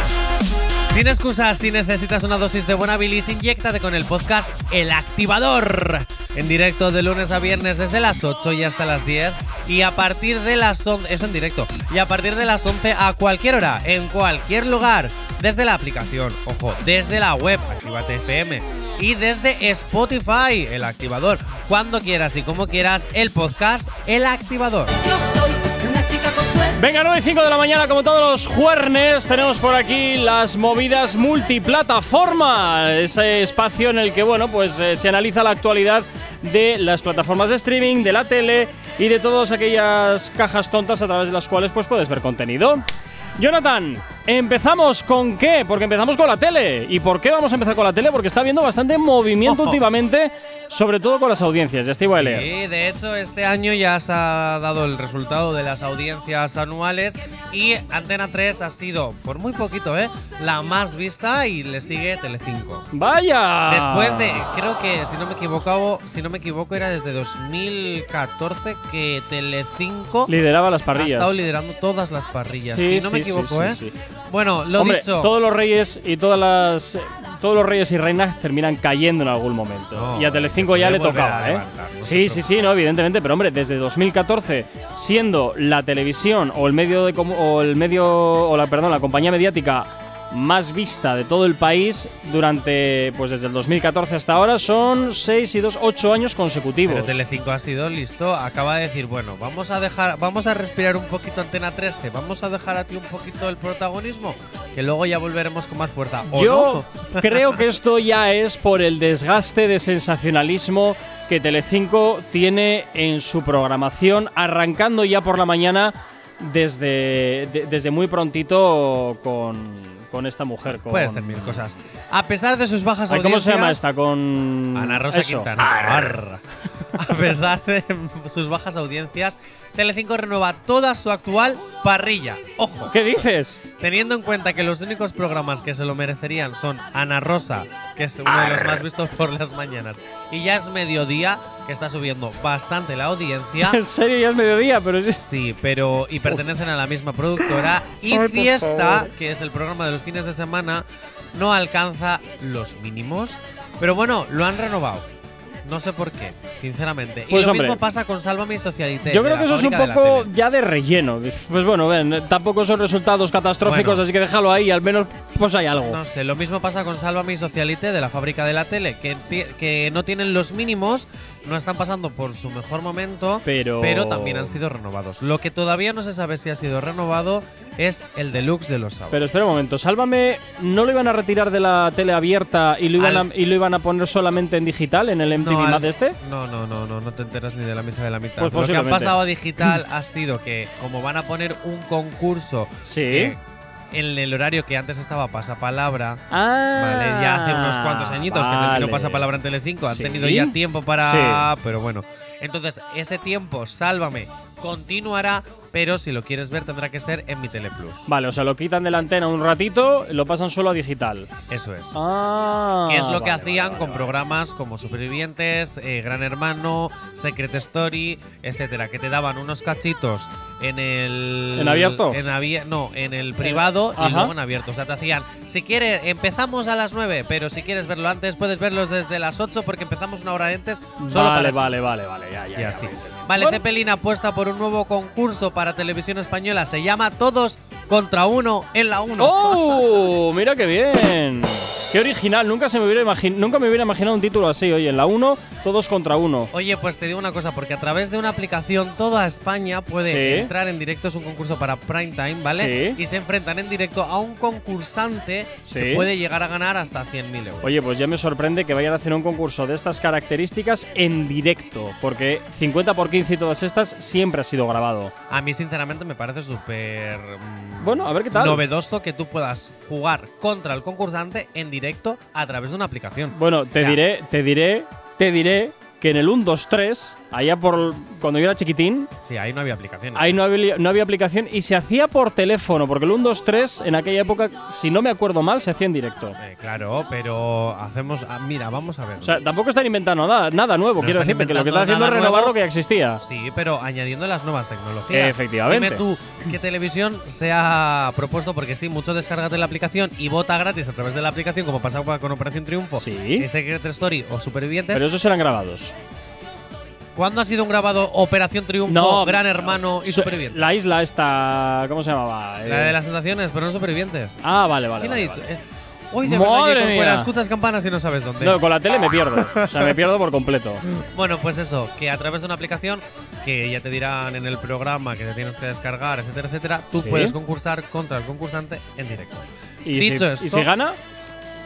Sin excusas, si necesitas una dosis de buena bilis, inyéctate con el podcast El Activador. En directo de lunes a viernes desde las 8 y hasta las 10. Y a partir de las 11, eso en directo. Y a partir de las 11 a cualquier hora, en cualquier lugar. Desde la aplicación, ojo, desde la web, Actívate FM. Y desde Spotify, El Activador. Cuando quieras y como quieras, el podcast El Activador. Venga, 9 y 5 de la mañana, como todos los jueves, tenemos por aquí las movidas multiplataforma, ese espacio en el que, bueno, pues eh, se analiza la actualidad de las plataformas de streaming, de la tele y de todas aquellas cajas tontas a través de las cuales pues puedes ver contenido. Jonathan, ¿empezamos con qué? Porque empezamos con la tele. ¿Y por qué vamos a empezar con la tele? Porque está habiendo bastante movimiento Ojo. últimamente, sobre todo con las audiencias. Ya estoy a leer. Sí, de hecho este año ya se ha dado el resultado de las audiencias anuales y Antena 3 ha sido, por muy poquito, ¿eh? la más vista y le sigue Telecinco. ¡Vaya! Después de, creo que si no me equivoco, si no me equivoco era desde 2014 que Telecinco Lideraba las ha parrillas. estado liderando todas las parrillas. Sí, si no me sí, sí, sí, equivoco, ¿eh? sí. Bueno, lo Hombre, dicho. todos los reyes y todas las todos los reyes y reinas terminan cayendo en algún momento. No, y a se Telecinco puede ya le volver tocaba, a ¿eh? levantar, no se sí, sí, sí, no, evidentemente, pero hombre, desde 2014 siendo la televisión o el medio de comu- o el medio o la perdón, la compañía mediática más vista de todo el país durante pues desde el 2014 hasta ahora son 6 y 2 8 años consecutivos. Pero Telecinco ha sido listo, acaba de decir, bueno, vamos a dejar, vamos a respirar un poquito Antena 3, te vamos a dejar a ti un poquito el protagonismo, que luego ya volveremos con más fuerza. ¿O Yo no? creo que esto ya es por el desgaste de sensacionalismo que Telecinco tiene en su programación, arrancando ya por la mañana desde, de- desde muy prontito con, con esta mujer. Con, Puede ser mil cosas. A pesar de sus bajas Ay, ¿Cómo se llama audiencias, esta? Con Ana Rosa eso. Quintana. Arr. A pesar de sus bajas audiencias, Telecinco renueva toda su actual parrilla. Ojo. ¿Qué dices? Teniendo en cuenta que los únicos programas que se lo merecerían son Ana Rosa, que es uno de los más vistos por las mañanas, y ya es mediodía, que está subiendo bastante la audiencia. En serio, ya es mediodía, pero es- Sí, pero y pertenecen a la misma productora y Ay, por Fiesta, favor. que es el programa de los fines de semana, no alcanza los mínimos, pero bueno, lo han renovado. No sé por qué, sinceramente. y Pues, lo hombre. mismo pasa con Sálvame y Socialité. Yo de creo la que eso es un fábrica de la poco tele. ya de relleno. Pues bueno, ven, tampoco son resultados catastróficos, Bueno. así que déjalo ahí, al menos pues hay algo. No sé, lo mismo pasa con Sálvame y Socialité de la fábrica de la tele, que, ti- que no tienen los mínimos, no están pasando por su mejor momento, Pero- también han sido renovados. Lo que todavía no se sabe si ha sido renovado es el deluxe de los sábados. Pero espera un momento, Sálvame, ¿no lo iban a retirar de la tele abierta y lo iban, Al- a, y lo iban a poner solamente en digital, en el MTV No, al- Mad este? No, no, no, no, no te enteras ni de la misa de la mitad. Pues Lo que han posiblemente. pasado a digital ha sido que, como van a poner un concurso Sí. que en el horario que antes estaba pasapalabra, Ah, vale, ya hace unos cuantos añitos que vale. terminó pasapalabra en Telecinco, han Sí. tenido ya tiempo para, Sí. pero bueno. Entonces, ese tiempo, sálvame, continuará, pero si lo quieres ver tendrá que ser en mi Teleplus. Vale, o sea, lo quitan de la antena un ratito, lo pasan solo a digital. Eso es. Ah, que es lo que vale, hacían vale, con vale, programas como Supervivientes, eh, Gran Hermano, Secret Story, etcétera, que te daban unos cachitos en el ¿En abierto? en abie- no, en el privado y ajá. luego en abierto, o sea, te hacían, si quieres empezamos a las 9, pero si quieres verlo antes puedes verlos desde las 8 porque empezamos una hora antes vale. solo para Vale, ti. vale, vale, vale, ya, ya. Y ya, así. vale, vale. Vale, Bueno, Zeppelin apuesta por un nuevo concurso para televisión española, se llama Todos contra uno en la 1. ¡Oh! Mira qué bien. Qué original. Nunca se me hubiera imagin- nunca me hubiera imaginado un título así. Oye, en la 1, todos contra uno. Oye, pues te digo una cosa, porque a través de una aplicación toda España puede Sí. entrar en directo, es un concurso para prime time, ¿vale? Sí. Y se enfrentan en directo a un concursante que Sí. puede llegar a ganar hasta 100.000 euros. Oye, pues ya me sorprende que vayan a hacer un concurso de estas características en directo, porque 50 por 15 y todas estas siempre ha sido grabado. A mí sinceramente me parece súper mm, Bueno, a ver qué tal. novedoso que tú puedas jugar contra el concursante en directo a través de una aplicación. Bueno, te O sea, diré, te diré, te diré que en el 1, 2, 3, allá por cuando yo era chiquitín, Sí, ahí no había aplicación. ahí no había, no había aplicación y se hacía por teléfono, porque el 1, 2, 3 en aquella época, si no me acuerdo mal, se hacía en directo. Eh, claro, pero hacemos... ah, mira, vamos a ver. O sea, tampoco están inventando nada, nada nuevo, No quiero están decir, porque lo que están haciendo inventando es nada renovar nuevo. lo que ya existía. Sí, pero añadiendo las nuevas tecnologías. Efectivamente. Dime tú qué televisión se ha propuesto, porque sí, mucho descárgate la aplicación y vota gratis a través de la aplicación, como pasaba con Operación Triunfo, Sí. eh, Secret Story o Supervivientes. Pero esos eran grabados. ¿Cuándo ha sido un grabado Operación Triunfo, Gran Hermano y su- Supervivientes? La isla esta, ¿cómo se llamaba? La, Eh, de las sensaciones, pero no Supervivientes. Ah, vale, vale. ¿Quién ha vale, dicho? vale. Eh, Uy, de verdad, Madre Jacob, mía. fuera, escuchas campanas y no sabes dónde. No, con la tele me pierdo. O sea, me pierdo por completo. Bueno, pues eso, que a través de una aplicación que ya te dirán en el programa que te tienes que descargar, etcétera, etcétera, tú Sí. puedes concursar contra el concursante en directo. Y, Dicho si, esto- ¿y si gana,